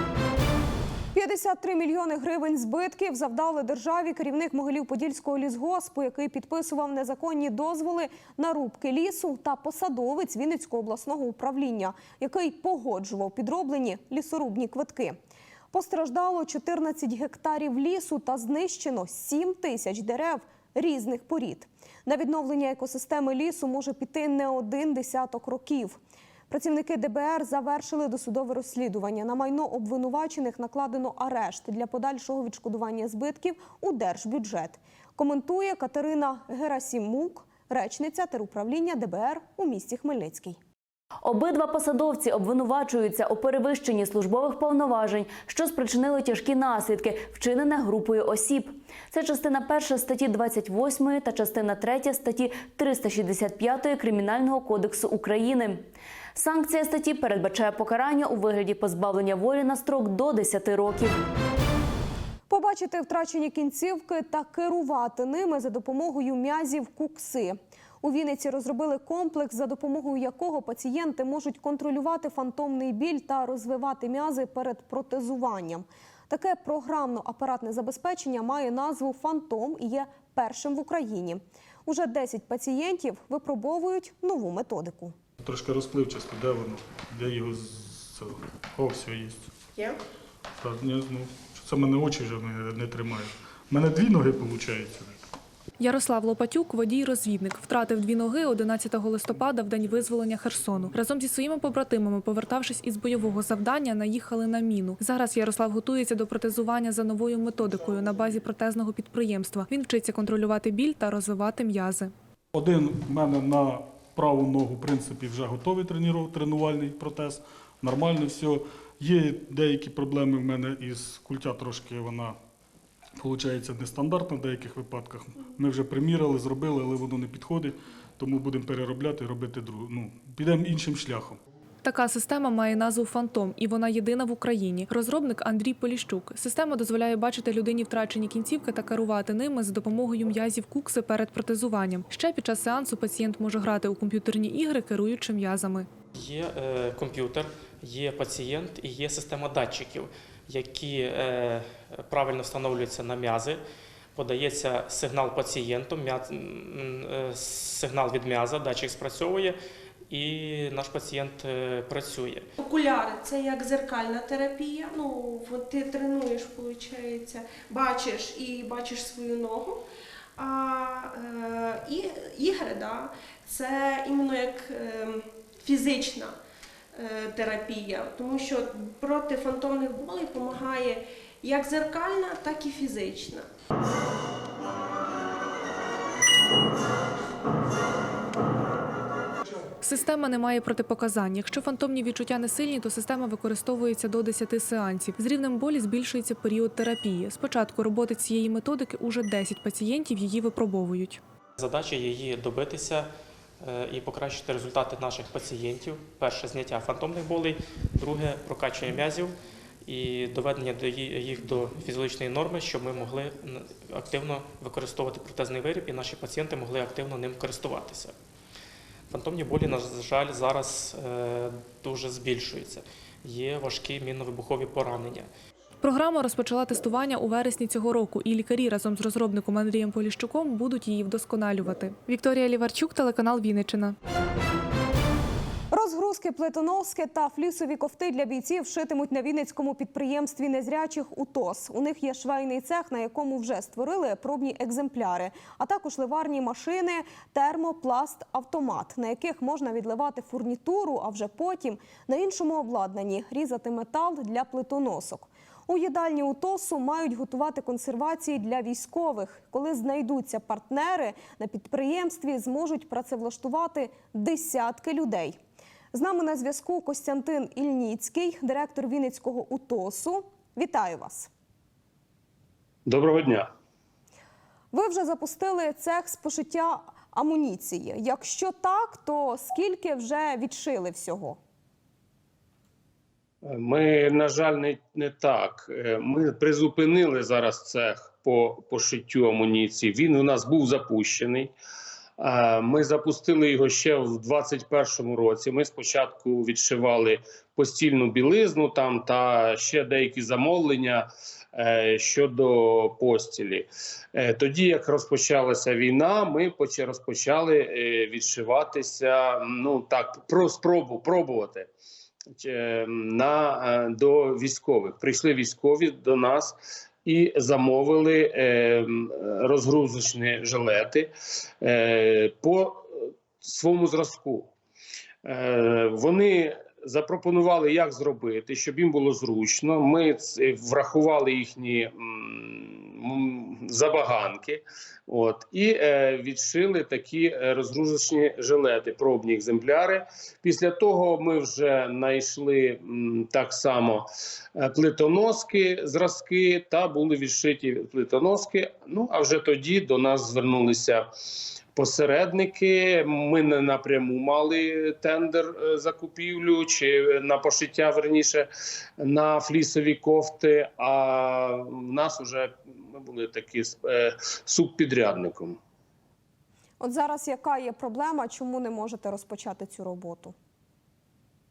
53 мільйони гривень збитків завдали державі керівник Могилів-Подільського лісгоспу, який підписував незаконні дозволи на рубки лісу, та посадовець Вінницького обласного управління, який погоджував підроблені лісорубні квитки. Постраждало 14 гектарів лісу та знищено 7 тисяч дерев різних порід. На відновлення екосистеми лісу може піти не один десяток років. Працівники ДБР завершили досудове розслідування. На майно обвинувачених накладено арешт для подальшого відшкодування збитків у держбюджет. Коментує Катерина Герасімук, речниця теруправління ДБР у місті Хмельницький. Обидва посадовці обвинувачуються у перевищенні службових повноважень, що спричинило тяжкі наслідки, вчинене групою осіб. Це частина 1 статті 28 та частина 3 статті 365 Кримінального кодексу України. Санкція статті передбачає покарання у вигляді позбавлення волі на строк до 10 років. Побачити втрачені кінцівки та керувати ними за допомогою м'язів кукси. У Вінниці розробили комплекс, за допомогою якого пацієнти можуть контролювати фантомний біль та розвивати м'язи перед протезуванням. Таке програмно-апаратне забезпечення має назву Фантом і є першим в Україні. Уже 10 пацієнтів випробовують нову методику. Трошки розпливчасто, де воно? Де його з цього? О, все є. Є? Та, ні, ну, це мене очі вже не, не тримають. У мене дві ноги виходить. Ярослав Лопатюк, водій-розвідник, втратив дві ноги 11 листопада в день визволення Херсону. Разом зі своїми побратимами, повертавшись із бойового завдання, наїхали на міну. Зараз Ярослав готується до протезування за новою методикою на базі протезного підприємства. Він вчиться контролювати біль та розвивати м'язи. Один в мене на праву ногу, в принципі, вже готовий тренувальний протез. Нормально все. Є деякі проблеми в мене із культя трошки вона. Виходить, нестандартна в деяких випадках. Ми вже приміряли, зробили, але воно не підходить, тому будемо переробляти і робити другу. Ну, підемо іншим шляхом. Така система має назву Фантом, і вона єдина в Україні. Розробник Андрій Поліщук. Система дозволяє бачити людині втрачені кінцівки та керувати ними за допомогою м'язів кукси перед протезуванням. Ще під час сеансу пацієнт може грати у комп'ютерні ігри, керуючи м'язами. Є е, комп'ютер, є пацієнт і є система датчиків, які е, правильно встановлюються на м'язи. Подається сигнал пацієнту, е, сигнал від м'яза, датчик спрацьовує, і наш пацієнт е, працює. Окуляри це як зеркальна терапія. Ну, ти тренуєш, виходить, бачиш і бачиш свою ногу. А е, ігри, да, це іменно як е, фізична терапія, тому що проти фантомних болей допомагає як зеркальна, так і фізична. Система не має протипоказань. Якщо фантомні відчуття не сильні, то система використовується до 10 сеансів. З рівнем болі збільшується період терапії. Спочатку роботи цієї методики уже 10 пацієнтів її випробовують. Задача її добитися е, і покращити результати наших пацієнтів. Перше зняття фантомних болей, друге прокачування м'язів і доведення їх до фізіологічної норми, щоб ми могли активно використовувати протезний виріб і наші пацієнти могли активно ним користуватися. Фантомні болі, на жаль, зараз е, дуже збільшуються. Є важкі мінно-вибухові поранення. Програма розпочала тестування у вересні цього року, і лікарі разом з розробником Андрієм Поліщуком будуть її вдосконалювати. Вікторія Ліварчук, телеканал Вінниччина. Розгрузки, плитоноски та флісові кофти для бійців шитимуть на Вінницькому підприємстві незрячих УТОС. У них є швейний цех, на якому вже створили пробні екземпляри, а також ливарні машини, термопласт, автомат, на яких можна відливати фурнітуру, а вже потім на іншому обладнанні різати метал для плитоносок. У їдальні УТОСу мають готувати консервації для військових. Коли знайдуться партнери на підприємстві, зможуть працевлаштувати десятки людей. З нами на зв'язку Костянтин Ільніцький, директор Вінницького УТОСу. Вітаю вас. Доброго дня. Ви вже запустили цех з пошиття амуніції. Якщо так, то скільки вже відшили всього? Ми, на жаль, не, не так. Е, Ми призупинили зараз цех по пошиттю амуніції. Він у нас був запущений. Е, Ми запустили його ще в 2021 році. Ми спочатку відшивали постільну білизну там та ще деякі замовлення е, щодо постілі. Тоді, як розпочалася війна, ми поча- розпочали відшиватися. Ну так, про спробу пробувати на е, до військових. Прийшли військові до нас і замовили е, розгрузочні жилети е, по своєму зразку. Е, Вони запропонували, як зробити, щоб їм було зручно. Ми врахували їхні забаганки. От і е, відшили такі е, розгрузочні жилети, пробні екземпляри. Після того ми вже знайшли так само е, плитоноски, зразки та були відшиті плитоноски. Ну а вже тоді до нас звернулися. Посередники, ми не напряму мали тендер е, закупівлю чи на пошиття верніше на флісові кофти. А в нас вже ми були такі е, субпідрядником. От зараз яка є проблема, чому не можете розпочати цю роботу?